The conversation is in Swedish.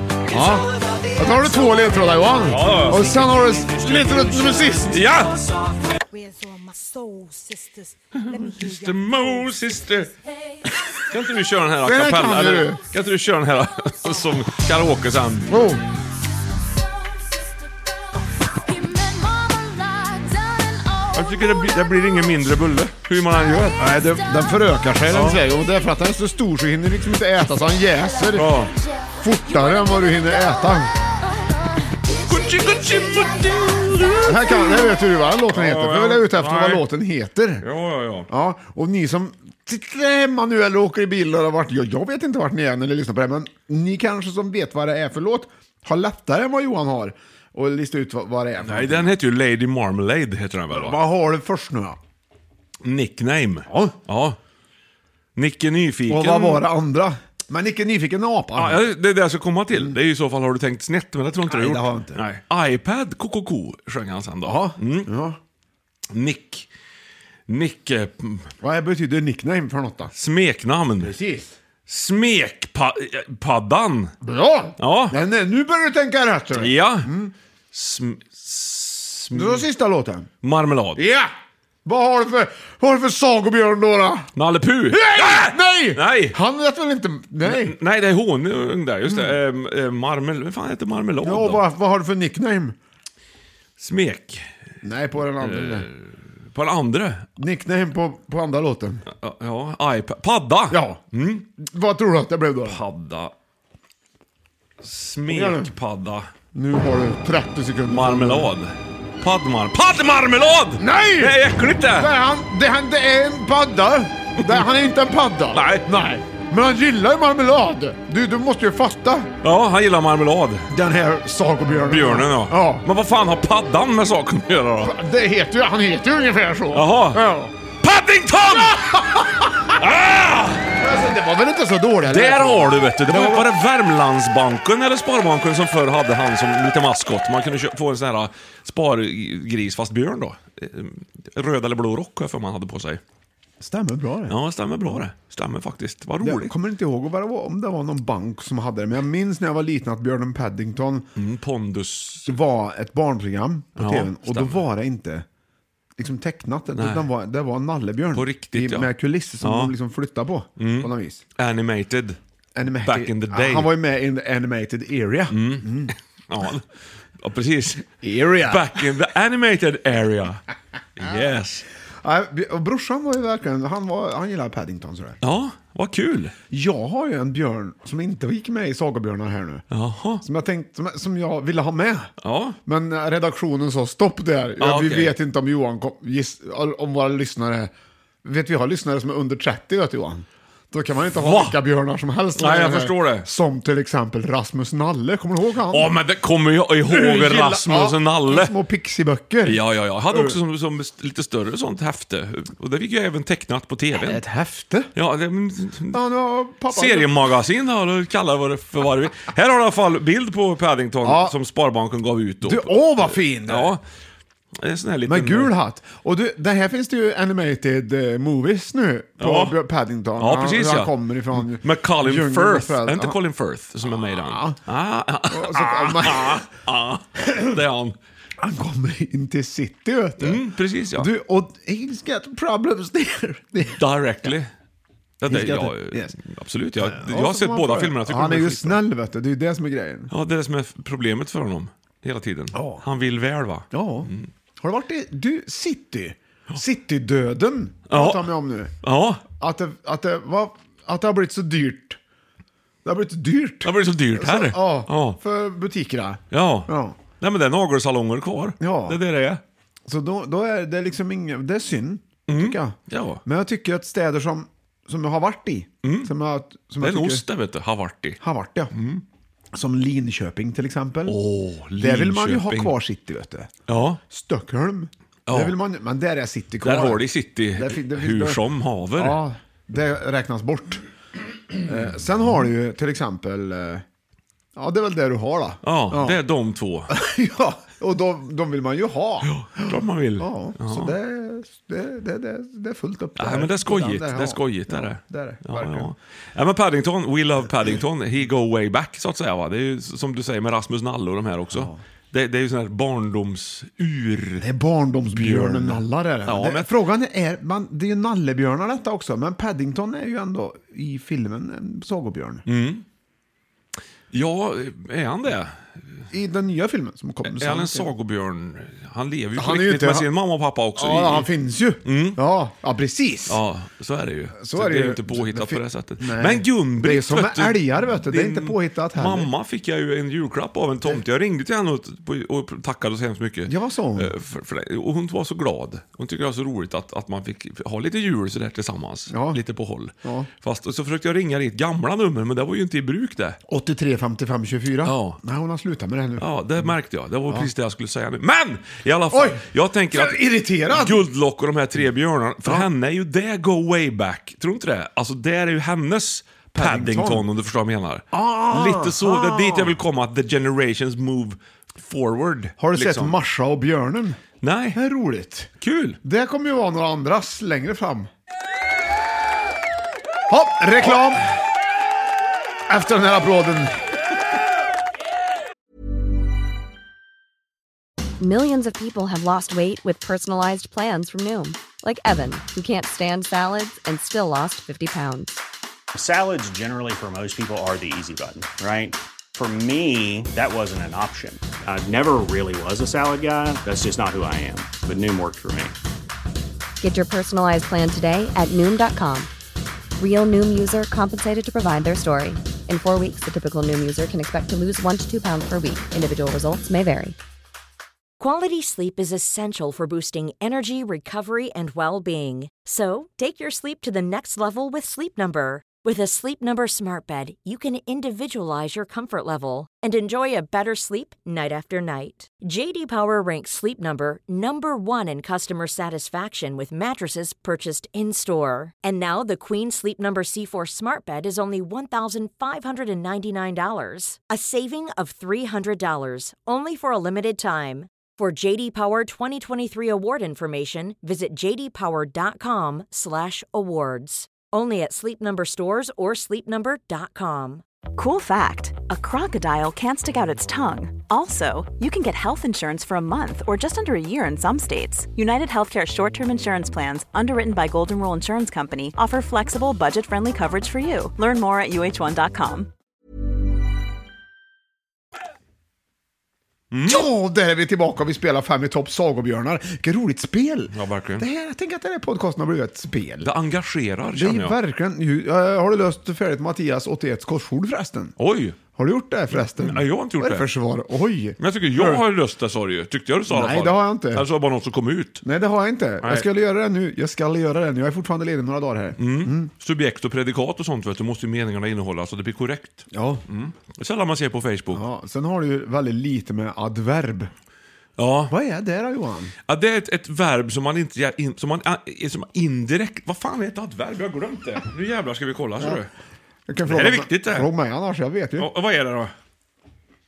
It's all about the Och då har du två ledtrådar Johan. Ja. Och sen har du ledtråd nummer sist. Ja! Where's all my soul sisters? Let me hear Mr Mo, sister. Kan inte du köra den här Den här a cappella? kan du. Eller, kan inte du köra den här som karaoke sen? Oh. Jag tycker det, blir- det blir ingen mindre bulle, hur man än gör. Nej, den, den förökar sig den vägen. Och det är för att den är så stor så hinner liksom inte äta så han jäser Ja. fortare än vad du hinner äta. Good Här, kan, här vet du vad låten heter, för jag är ute efter vad Nej. låten heter. Ja, ja, ja. Ja, och ni som sitter hemma nu eller åker i bil och har varit, jag, jag vet inte vart ni är när ni lyssnar på det här, men ni kanske som vet vad det är för låt har lättare än vad Johan har och lista ut vad, vad det är. Nej, den heter ju Lady Marmalade, heter den väl? Va? Vad har du först nu då? Nickname. Ja. ja. Nicke Nyfiken. Och vad var det andra? Men Nicke Nyfiken är apan. Ja, det är det jag ska komma till. Det är ju i så fall har du tänkt snett, men det tror jag inte Mm. Nej, du det har har jag gjort. inte. Nej. iPad KKK sjöng han sen då. Mm. Ja. Nick. Nick... eh, p- Vad betyder nickname för något då? Smeknamn. eh, Precis. Smekpaddan. Bra! Ja. Nej, nej, nu börjar du tänka rätt. ser du. Ja. Mm. Sm, sm, Det var sista låten. marmelad. Ja! Vad har du för, vad har du för sagobjörn då? då? Nalle Puh. Nej! Nej! Nej! Han vet väl inte... Nej. Nej, det är honung där. Just det. Mm. marmel... Vad fan heter marmelad Ja, då? vad, vad har du för nickname? Smek. Nej, på den Eh. andra. På den andra. Nickname på, på andra låten. Ja, Ja, iPad. Padda. Ja. Mm. Vad tror du att det blev då? Padda. Smekpadda. Nu har du 30 sekunder. Marmelad. Paddmar... Paddmarmelad! Nej! Det är äckligt Det det! är, han, det, är han, det är en padda. Det är, han är inte en padda. Nej. Nej. Men han gillar ju marmelad. Du, du måste ju fatta. Ja, han gillar marmelad. Den här sagobjörnen. Björnen ja. Ja. Men vad fan har paddan med saken att göra då? Det heter ju, han heter ju ungefär så. Jaha. Ja. Paddington! ah! Alltså, det var väl inte så dåligt? Där har du vet du. Det var, var det Värmlandsbanken eller Sparbanken som förr hade han som lite maskot? Man kunde kö- få en sån här äh, spargris fast björn då. Eh, Röd eller blå rock har jag för man hade på sig. Stämmer bra det. Ja, stämmer bra det. Stämmer faktiskt. Vad Jag roligt. kommer inte ihåg vad det var, om det var någon bank som hade det, men jag minns när jag var liten att Björnen Paddington Mm, pondus. det var ett barnprogram på Ja, tvn och då stämmer. var det inte liksom tecknat, utan var, det var en nallebjörn På riktigt, i, ja. med kulisser som Ja. de liksom flyttade på på något vis. Animated. Animated- Back in the Ja, day. Mm. Han var ju med in the animated area. Ja, ja precis. Area. Back in the animated area. Yes. Ja, och brorsan var ju verkligen, han, var, han gillade Paddington sådär. Ja, vad kul. Jag har ju en björn som inte gick med i Sagobjörnar här nu. Jaha. Som jag, tänkt, som, som jag ville ha med. Ja. Men eh, redaktionen sa stopp där. Ja, Ja, vi okej. vet inte om Johan kom, giss, om våra lyssnare... Vet vi har lyssnare som är under 30, vet du Johan? Då kan man inte ha Va? vilka björnar som helst. Nej, med jag här. förstår det. Som till exempel Rasmus Nalle, kommer du ihåg han? Ja, men det kommer jag Du ihåg gillar- Rasmus och Nalle. Små pixieböcker. Ja, ja, ja. Jag hade också Mm. som, som lite större sånt häfte. Och det fick jag även tecknat på tv. Ett häfte. Ja, det, Ja, nu har pappa... seriemagasin har du kallat vad det för vad du vill. Här har du i alla fall bild på Paddington Ja. som Sparbanken gav ut då. Du, åh vad fin! ja. En sån här liten... eh, Med gul hatt. Och du, det här finns det ju animated eh, movies nu på Ja. Björ- Paddington. Ja, Han- precis han, ja. kommer ifrån... Med Colin djungeln Firth. med Är det inte Ja. Colin Firth som är med i den? Ah, ah, ah, Och så kommer- ah. Det är han. Han kommer in till city, vet du. Mm, precis ja. Du, och he's got problems there. Det- Directly. Ja, det, He's ja, got it. Yes. Absolut, jag, Ja, jag har så sett får man båda få det. filmerna. Jag tycker Han de är ju skitbra. snäll, vet du. Det är ju det som är grejen. Ja, det är det som är problemet för honom. Hela tiden. Ja. Han vill väl va? Ja. Mm. Har du varit i... Du, city. Citydöden Ja. pratar man om nu. Ja. Att det, att, det var, att det har blivit så dyrt. Det har blivit så dyrt. Det blir så dyrt här. Ja, Ja. för butikerna. Ja. Ja. Nej men det är nagelsalonger kvar. Ja. Det är det det är. Så då, då är det liksom ingen, det är synd, Mm. tycker jag. Ja. Men jag tycker att städer som, som jag har varit i, som jag, som Mm. Det är jag en tycker ost det vet du. Havarti. har varit ja. Som Linköping till exempel. Åh, Där vill man ju ha Linköping. kvar city, vet du. Ja. Stockholm, Ja. där vill man, men där är city kvar. Där har de city Där fin- där fin- hur där- som haver. Ja, det räknas bort. Eh, sen har du ju till exempel, eh, ja det är väl det du har då. Ja, det är de två. ja och de, de vill man ju ha. Klart man vill. Ja, så det, är- det, det, det, det är fullt upp Nej, där. men det är skojigt. Där, Det är ja. skojigt. det är Ja, det. det är det. Ja, verkligen. ja. ja, men Paddington, we love Paddington, he go way back så att säga. Va? Det är ju som du säger med Rasmus Nalle och de här också. Det, det är ju sån här barndomsur. Det är barndomsbjörnen nallar är det. Ja, det men- Frågan är, man, det är ju nallebjörnar detta också, men Paddington är ju ändå Mm. i filmen en sagobjörn. Ja, är han det? I den nya filmen som kom. Är sen han en till- sagobjörn? Han lever ju på Han är ju riktigt inte- med han- sin mamma och pappa också. Ja, i- Mm. han finns ju. Ja, ja, precis. Ja, så är det ju. Så, är det det är ju. ju inte Det påhittat fin- på det sättet. Nej. Men Gun-Britt... Det är som med vet du, älgar, vet du. Det är din inte påhittat heller. Mamma fick jag ju en julklapp av en tomte. Jag ringde till henne och, och tackade så hemskt mycket. Ja, vad sa hon? eh, För, för det. Och hon var så glad. Hon tyckte det var så roligt att, att man fick ha lite jul sådär tillsammans. Ja. Lite på håll. Ja. Fast, och så försökte jag ringa ditt gamla nummer, men det var ju inte i bruk det. 83, 55, 24. Ja. Nej, hon har slutat med det här nu. Ja, det märkte jag. Det var precis det jag skulle säga nu. Men! I alla fall, Mm. Oj! jag tänker Så att... irriterad! Guldlock och de här tre björnarna. För henne är ju det go way back. Tror du inte det? Alltså, det är ju hennes Paddington, Paddington, Ah! om du förstår vad jag menar. Lite så. Det är dit jag vill komma, att the generations move forward. Har du sett liksom. Marsha och björnen? Nej. Det är roligt. Kul! Det kommer ju vara några andras längre fram. Ja, reklam! Efter den här applåden. Mm. Millions of people have lost weight with personalized plans from Noom, like Evan, who can't stand salads and still lost 50 pounds. Salads, generally, for most people, are the easy button, right? For me, that wasn't an option. I never really was a salad guy. That's just not who I am. But Noom worked for me. Get your personalized plan today at Noom.com. Real Noom user compensated to provide their story. In four weeks, the typical Noom user can expect to lose one to two pounds per week. Individual results may vary. Quality sleep is essential for boosting energy, recovery, and well being. So, take your sleep to the next level with Sleep Number. With a Sleep Number smart bed, you can individualize your comfort level and enjoy a better sleep night after night. JD Power ranks Sleep Number number one in customer satisfaction with mattresses purchased in store. And now the Queen Sleep Number C4 smart bed is only $1,599, a saving of $300 only for a limited time. For JD Power 2023 award information, visit jdpower.com/awards. Only at Sleep Number stores or sleepnumber.com. Cool fact a crocodile can't stick out its tongue. Also, you can get health insurance for a month or just under a year in some states. United Healthcare short term insurance plans, underwritten by Golden Rule Insurance Company, offer flexible, budget friendly coverage for you. Learn more at uh1.com. Ja, där är vi tillbaka. Vi spelar Fem i topp, Sagobjörnar. Vilket roligt spel. Ja, verkligen. Det här, jag tänker att den här podcasten har blivit ett spel. Det engagerar, Det är känner jag. verkligen... ju- eh, Har du löst färdigt Mattias 81 korsord förresten? Oj! Har du gjort det förresten? Mm, Nej, jag har inte gjort Vad är det. för svar? Oj! Men jag tycker jag har löst det, sa du ju. Tyckte jag du sa i alla Nej, fall. det har jag inte. Eller så var det bara något som kom ut. Nej, det har jag inte. Nej. Mm. Jag ska göra det nu. Jag ska göra det nu. Jag är fortfarande ledig några dagar här. Subjekt och predikat och sånt, vet du, måste ju meningarna innehålla så det blir korrekt. Mm. Ja. Det är sällan man ser på Facebook. Ja. ja. Sen har du ju väldigt lite med adverb. Vad är det då Johan? Ja, det är ett, ett verb som man inte... in- Som man, eh, som man indirekt... Vad fan är ett adverb? Jag har glömt det. Nu jävlar ska vi kolla. Ja. Du. Jag kan Det här är viktigt, det här. Fråga mig annars, jag vet ju. Och, och vad är det då?